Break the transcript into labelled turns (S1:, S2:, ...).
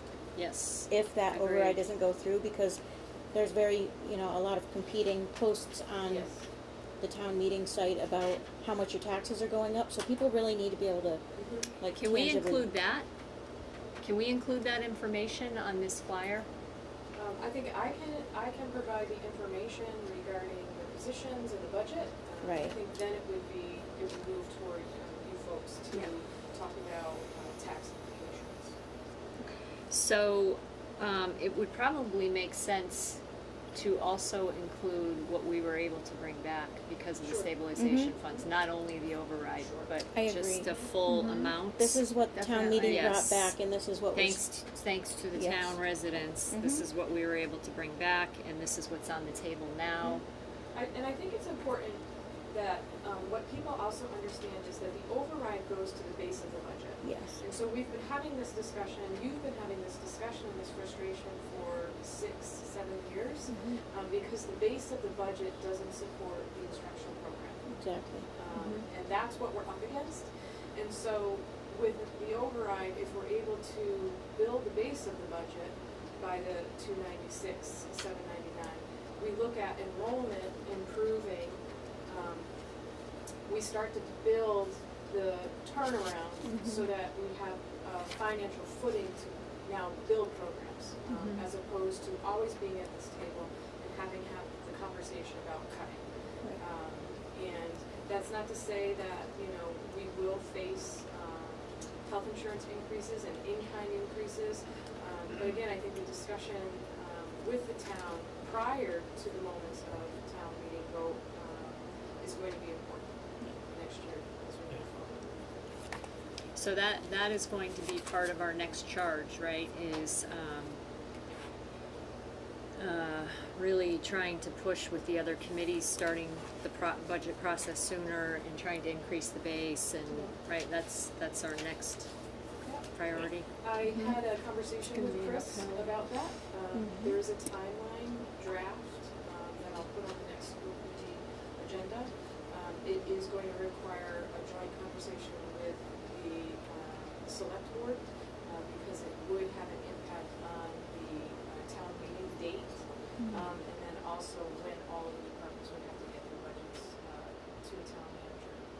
S1: Yes.
S2: if that
S1: Agreed.
S2: override doesn't go through, because there's very, you know, a lot of competing posts
S1: Um,
S2: on the town meeting site about how much your taxes are going up, so people really need to be able to,
S3: Mm-hmm.
S2: like,
S1: Can we
S2: tangibly-
S1: include that? Can we include that information on this flyer?
S3: Um, I think I can, I can provide the information regarding the positions and the budget. Um,
S2: Right.
S3: I think then it would be, it would move toward um, you folks to talk about uh, tax implications.
S1: So, um, it would probably make sense to also include what we were able to bring back because of the
S3: Sure.
S1: stabilization funds, not only the override, but
S2: Mm-hmm. I
S1: just
S2: agree. Mm-hmm.
S1: the full amount.
S2: This is what the town meeting
S1: Definitely.
S2: brought
S1: Yes.
S2: back, and this is what was
S1: Thanks, thanks to the
S2: Yes. Mm-hmm.
S1: town residents, this is what we were able to bring back and this is what's on the table now.
S3: I, and I think it's important that, um, what people also understand is that the override goes to the base of the budget.
S2: Yes.
S3: And so we've been having this discussion, you've been having this discussion and this frustration for six, seven years, um, because the base of the budget doesn't support the instructional program.
S2: Exactly.
S3: Um, and that's what we're up against. And so with the override, if we're able to build the base of the budget by the two ninety-six, seven ninety-nine, we look at enrollment improving, um, we start to build the turnaround so that we have, uh, financial footing to now build programs, um, as opposed to always being at this table and having had the conversation about cutting. Um, and that's not to say that, you know, we will face, um, health insurance increases and in-kind increases. Um, but again, I think the discussion, um, with the town prior to the moments of the town meeting vote, um, is going to be important next year as we move forward.
S1: So that, that is going to be part of our next charge, right, is, um, uh, really trying to push with the other committees, starting the pro- budget process sooner and trying to increase the base and, right, that's, that's our next priority.
S3: I had a conversation
S1: Gonna be
S3: with
S1: an
S3: Chris
S1: uphill.
S3: about that. Um, There is a timeline draft um, that I'll put on the next school committee agenda. Um, It is going to require a joint conversation with the uh, select board uh, because it would have an impact on the uh, town meeting date. um, And then also when all of the departments would have to get their budgets uh, to the town manager